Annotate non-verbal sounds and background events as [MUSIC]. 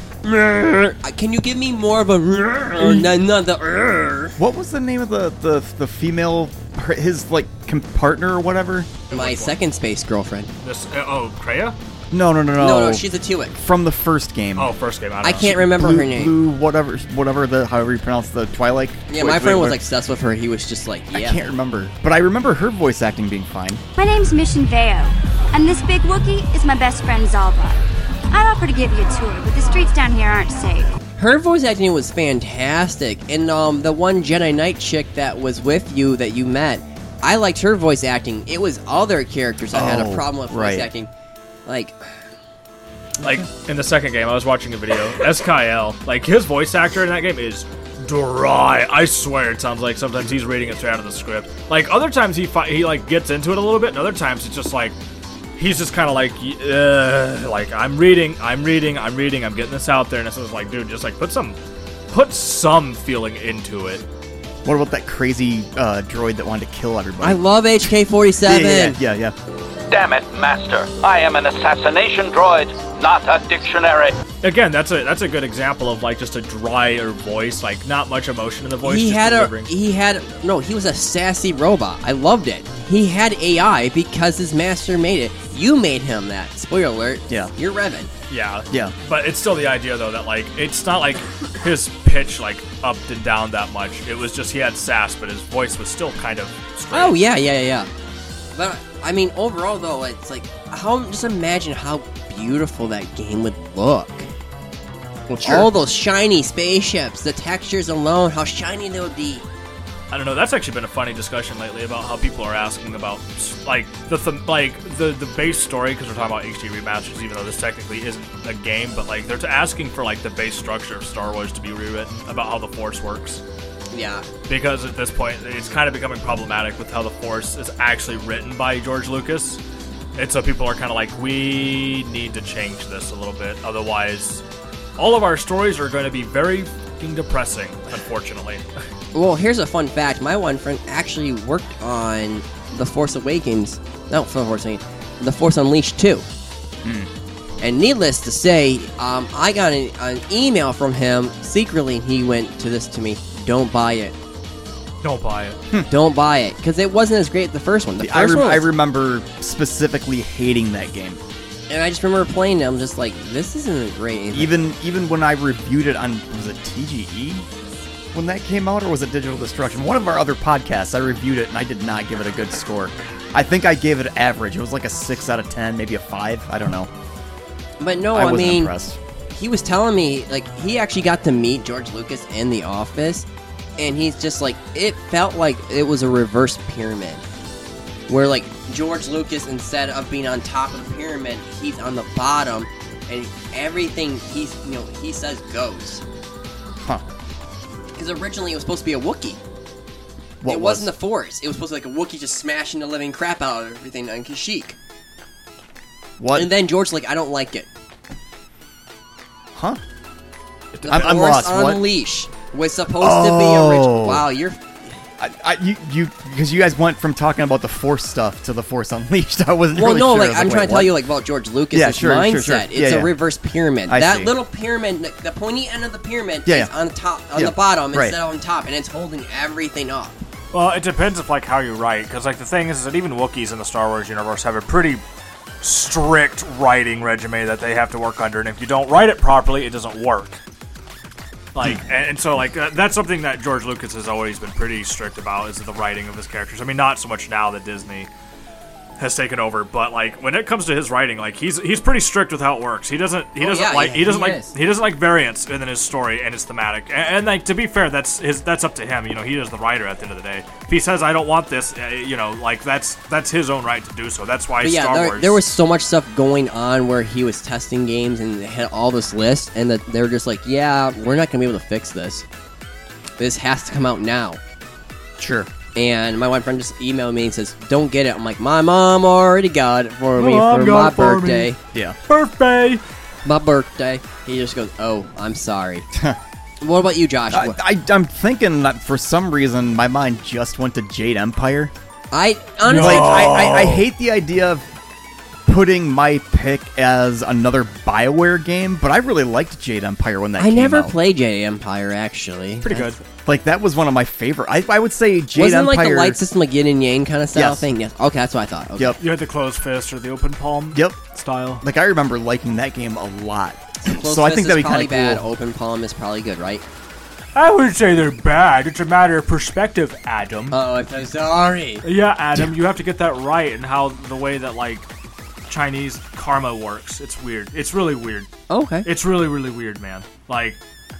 Uh, Can you give me more of a or none of the What was the name of the the, the female her- his like com- partner or whatever? my second space girlfriend? this. Uh, oh, Kreia. No, no, no, no. No, no, she's a Tewik. from the first game. Oh, first game. I, don't I know. can't remember Oh. blue, her name. Blue, whatever, whatever the however you pronounce the Twilight. Yeah, Wait, my wait, friend was wait. obsessed with her. He was just like, I yeah. can't remember, but I remember her voice acting being fine. My name's Mission Veo, and this big Wookiee is my best friend Zalba. I'd offer to give you a tour, but the streets down here aren't safe. Her voice acting was fantastic. And um, the one Jedi Knight chick that was with you that you met, I liked her voice acting. It was other characters I had a Oh, problem with voice right. acting. Like, Like in the second game, I was watching a video. [LAUGHS] SKL, like his voice actor in that game is dry. I swear, it sounds like sometimes he's reading it straight out of the script. Like other times he fi- he like gets into it a little bit, and other times it's just like he's just kind of like uh, like I'm reading, I'm reading, I'm reading, I'm getting this out there, and it's just like, dude, just like put some put some feeling into it. What about that crazy uh, droid that wanted to kill everybody? I love HK yeah, 47. yeah, yeah, yeah, yeah. Damn it, Master. I am an assassination droid, not a dictionary. Again, that's a that's a good example of like just a drier voice, like not much emotion in the voice. He just had delivering. a he had no. He was a sassy robot. I loved it. He had AI because his master made it. You made him that. Spoiler alert. Yeah. You're Revan. Yeah. Yeah. But it's still the idea though that like it's not like his pitch like upped and down that much. It was just he had sass, but his voice was still kind of straight. Oh yeah, yeah, yeah. yeah. But I mean, overall though, it's like how just imagine how beautiful that game would look. Well, sure. All those shiny spaceships, the textures alone, how shiny they would be. I don't know. That's actually been a funny discussion lately about how people are asking about like the th- like the the base story because we're talking about HD remasters, even though this technically isn't a game, but like they're t- asking for like the base structure of Star Wars to be rewritten about how the Force works. Yeah. because at this point it's kind of becoming problematic with how the force is actually written by george lucas and so people are kind of like we need to change this a little bit otherwise all of our stories are going to be very fucking depressing unfortunately Well, here's a fun fact. My one friend actually worked on The Force Awakens. No, not The Force Awakens. The Force Unleashed 2. Hmm. And needless to say, um, I got an, an email from him secretly, and he went to this to me. Don't buy it. [LAUGHS] don't buy it Don't buy it. Because it wasn't as great as the first one. The first I, rem- one I was- remember specifically hating that game. and I just remember playing it. I'm just like, this isn't great. Even Even even when I reviewed it on was it TGE when that came out, or was it Digital Destruction? One of our other podcasts, I reviewed it and I did not give it a good score. I think I gave it average. It was like a six out of ten, maybe a five. I don't know. But no, I Oh, I, wasn't mean, impressed. he was telling me like he actually got to meet George Lucas in the office, and he's just like it felt like it was a reverse pyramid, where like George Lucas instead of being on top of the pyramid, he's on the bottom, and everything he's you know he says goes Huh. because originally it was supposed to be a Wookiee. What it was- wasn't the Force. It was supposed to be like a Wookiee just smashing the living crap out of everything on Kashyyyk. What? And then George like I don't like it. huh? The I'm- I'm Force lost. What? Unleash was supposed to be Oh. [LAUGHS] original. Wow, you're. I, I, you, you, because you guys went from talking about the Force stuff to the Force Unleashed. [LAUGHS] I wasn't. Well, really no, sure. I like was I'm wait, trying to tell what? you, like about George Lucas's Yeah, sure, mindset. sure, sure. It's Yeah, a yeah. reverse pyramid. I that see. little pyramid, the, the pointy end of the pyramid, Yeah, is yeah. on the top, on Yeah, the bottom right. instead of on top, and it's holding everything up. Well, it depends if like how you write, because like the thing is, is that even Wookiees in the Star Wars universe have a pretty strict writing regimen that they have to work under, and if you don't write it properly, it doesn't work. Like, Hmm. and, and so like uh, that's something that George Lucas has always been pretty strict about is the writing of his characters. I mean, not so much now that Disney has taken over, but like when it comes to his writing, like he's he's pretty strict with how it works. He doesn't he Oh, doesn't yeah, like yeah, he doesn't he like is. he doesn't like variants within his story and his thematic. And, and like to be fair, that's his that's up to him. You know, he is the writer at the end of the day. If he says I don't want this, uh, you know, like that's that's his own right to do so. That's why But yeah, Star there, Wars. there was so much stuff going on where he was testing games and they had all this list, and that they were just like, "Yeah, we're not gonna be able to fix this. This has to come out now." Sure. And my one friend just emailed me and says, "Don't get it." I'm like, "My mom already got it for me Mom for got my it for me." birthday." Yeah. birthday. my birthday. He just goes, "Oh, [LAUGHS] I'm sorry." what about you, Josh? I, I, I'm thinking that for some reason my mind just went to Jade Empire. I honestly, Like I, I, I, I hate the idea of putting my pick as another Bioware game, but I really liked Jade Empire when that I came never out. played Jedi Empire actually. Pretty good. Like that was one of my favorite. I, I would say Jade Wasn't it like the Empire. light system like yin and yang kind of style Yes. thing? Yes. Okay, that's what I thought. Okay. Yep. You had the closed fist or the open palm. Yep. Style. Like I remember liking that game a lot. Close so I fist think that'd is be probably kind bad. of cool. Open palm is probably good, right? I wouldn't say they're bad. It's a matter of perspective, Adam. Oh, I'm so sorry. Yeah, Adam, you have to get that right and how the way that like Chinese karma works. It's weird. It's really weird. Oh, Okay. It's really really weird, man. Like